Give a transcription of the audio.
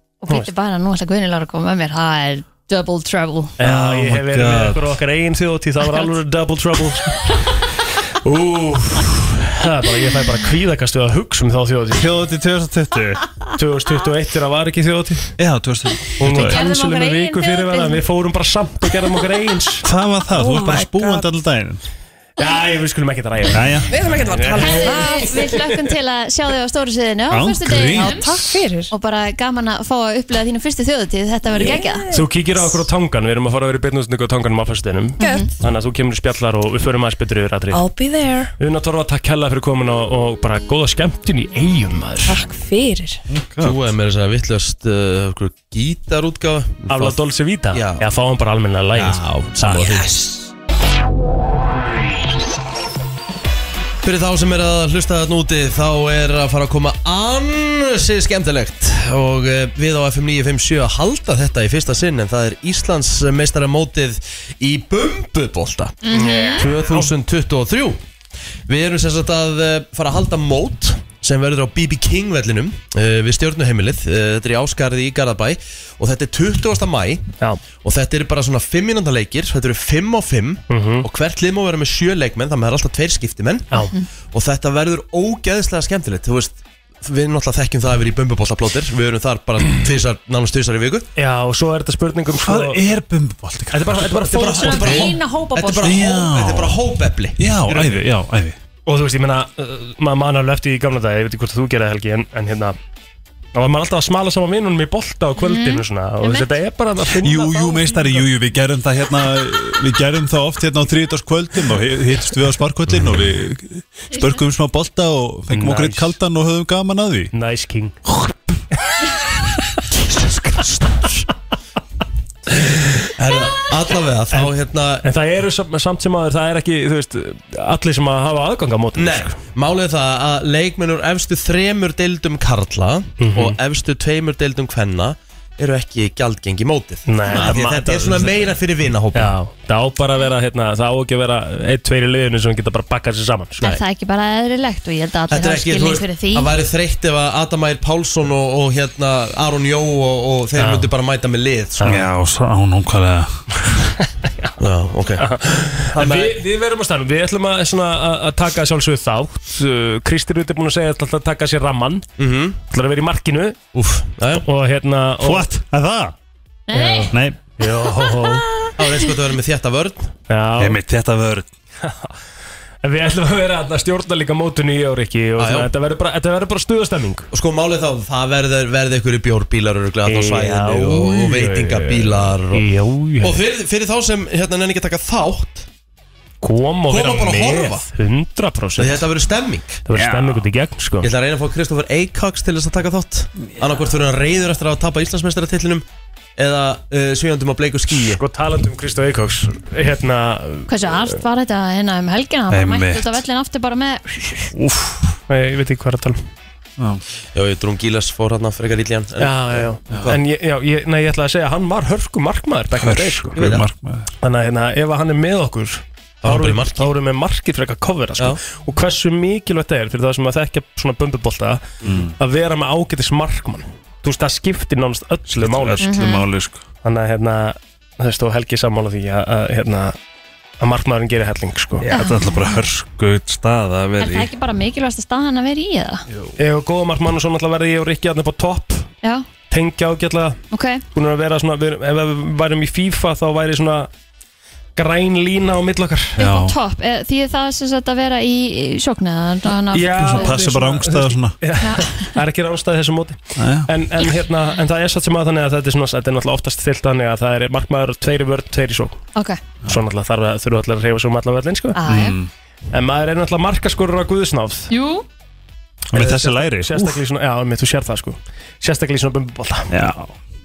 Og býttu bara nú ætla Guðni Lára að koma með mér Það er double trouble Já, Oh ég my hef verið með God. okkur okkar eigin þjóðtíð, það var alveg double trouble sko. Úff, Það er bara, ég fæ bara kvíðakastu að hugsa um þá þjóðatíð Þjóðatíð 2020 2021 þegar var ekki þjóðatíð Já, 2020 Hún Við var gerðum cancelum okkar í eigin viku fyrir þjóðhátíð. það en Við fórum bara samt og gerðum okkar eigins Það var það, Oh þú ert bara my spúandi allan daginn Já, ég við skulum ekki ræða Jæja Við þurfum ekki að fara að tala um Herðu, Við hlökkum til að sjá þau á stóru sviðinu á Án fyrstu það Takk fyrir og bara gaman að fá að upplega þínu fyrstu þjóðutíð þetta verður geggjað Þú kíkir á okkur á tangan, við erum að fara að vera í byrnusningu á tanganum á fyrstuðinum Gött. Þannig að þú kemur í spjallar og við förum aðeins betur yfir aðrið Mhm. I'll be there Una Torfa, takk hella fyrir komin og, og bara góða skemmtun í eigum maður Takk fyrir Þú er með þess að vittlust uh, gítarútgáfa Afla Dolce Vita Já. Já, fá hann bara almenna lægin Já, sammála því. Fyrir þá sem er að hlusta þarna úti þá er að fara að koma ansið skemmtilegt og eh, við á FM 957 að halda þetta í fyrsta sinn en það er Íslands meistaramótið í Bumbubólta 2023 Við erum sem sagt að eh, fara að halda mót sem verður á BB King vellinum eh, við stjórnuheimilið, Eh, þetta er í Áskarði í Garðabæ og þetta er 20. mæ Já, og þetta eru bara svona 5 minúnda leikir þetta eru 5 og 5 og hvert lið má vera með 7 leikmenn þannig að það er alltaf tveir skiptimenn já, og þetta verður ógeðslega skemmtilegt þú veist við náttúrulega þekkjum það að vera í bumbubollaplótir við erum þar bara tvisar, nánast tvisar í viku já, og svo er þetta spurningum Hvað er bumbubolt? Sko- Þetta er bara, þetta er bara fólk Svona pína hópa þetta er bara, Já. hó, þetta er bara hópefli Já, æði, já, æði og þú veist, ég meina, uh, maður man alveg eftir í gamla dag, ég veit ekki hvort þú gerði Helgi, en, en hérna þá var maður alltaf að smala saman vinunum í bolta á kvöldinu svona, og Einmitt. þetta er bara að finna Mhm. Jú, þá- jú, meistari, jú, jú, við gerum það hérna Við gerum það oft hérna á þriðdagskvöldin og hi- hittust við á sparkvöldin og við spörkum smá bolta og fengum okkur eitt Nice. kaldan og höfum gaman að því Nice King en allavega þá hérna En það eru sam- samt sem aður, það er ekki, þú veist allir sem að sko. hafa aðgang á mótum Nei, málið er það að leikmennur efstu þremur deildum karla Mhm. og efstu tveimur deildum kvenna eru ekki gjaldgengi mótið Nei, Af því að það- þetta er svona meira fyrir vinahópa Já, það á bara að vera, hérna, það á ekki að vera eitt, tveir í liðinu sem geta bara bakkað sér saman sko. Er það ekki bara eðrilegt og ég held að allir Þetta er hafa ekki, þú skilning fyrir veist, því það væri þreytt ef að Adam Ær Pálsson og, og hérna Aron Jó og, og þeir Já. myndu bara mæta með lið sko. Já, sá nákvæmlega Já, ok En við, við verum á stanum, við ætlum að, svona, að- að taka sjálfsögðu þátt uh, Kristir Rut er búin að segja að ætla að taka sér ramman mm Mhm. ætlar að vera í markinu Úf, já, og hérna og, What? Er það? Nei, Nei, Jó, það var eins gott að vera með þetta vörn já, emitt, þetta vörð En Við ætlum að vera að stjórna líka mótun í ár ekki og Já, svona, já. þetta verður bara, þetta verður bara stuðastemming Og sko málið þá, það verður verði ykkur í bjórbílar öruglega á Já, svæðinu og, og já, veitingabílar og, Jó, og fyrir, fyrir þá sem hérna nenni ekki að taka þátt kom Koma og vera bara að með horfa. 100% Þetta verður stemming Það verður stemming út í gegn sko Ég ætla að reyna að fá Kristoffer Eikaks til þess að taka þátt Annarkvort verður hann reyður eftir að tapa Íslandsmeistaratitlinum Eða uh, svíjandum á bleiku skýi Sko talandum Kristó Eikóks Hérna, hversu aft var þetta hérna um helgina hann bara mætti Einmitt. út af vellin aftur bara með uff, ég veit ekki hvað er að tala um Já, ég drúm Gílas fór hann að frekar illian já, já, já. En ég, já, ég, nei, ég ætla að segja að hann var hörku markmaður back in the day, sko. Ég veit það. Markmaður Þannig að hérna, ef að hann er með okkur þá hann erum bara í við- marki. þá erum við með markið frekar kofvera sko. og hversu mikilvægt það er fyrir það sem að þekkja svona bumbubolta að vera með ágætis markmann þú veist, það skiptir nánast öllu máli sko. Mhm. Öllu máli, sko þannig að hérna, það stóð Helgi sammála því að, að hérna, að markmaðurinn gerir helling sko. Já, Þetta er alltaf bara hörskuð stað er að það vera í ekki bara mikilvægast að staðan að vera í eða? ég og góða markmann og svo náttúrulega verði ég og Rikki hann upp á topp Já, tengja ágætlega ok búin að vera svona, við, ef við værum í FIFA þá væri svona græn lína á millokkar upp á topp, Eh, því er það sem sagt að vera í í sjókn eða þannig að- Já, Svo passa bara ángstað og svona það er ekki ránstæði þessu móti Jæja. en, en, hérna, en það er satt sem að þannig að þetta er, svona, þetta er náttúrulega oftast stilt þannig að það er markmaður tveiri vörn, tveiri sók ok, Ah, svo náttúrulega þarf að þurfa allir að reyfa svo um allar völlin sko. aðja, en maður er náttúrulega markaskorur á guðsnáð jú Með þessi læri sérstaklega í svona, já, með þú sér það sko sérstaklega í svona bumbubólla Já,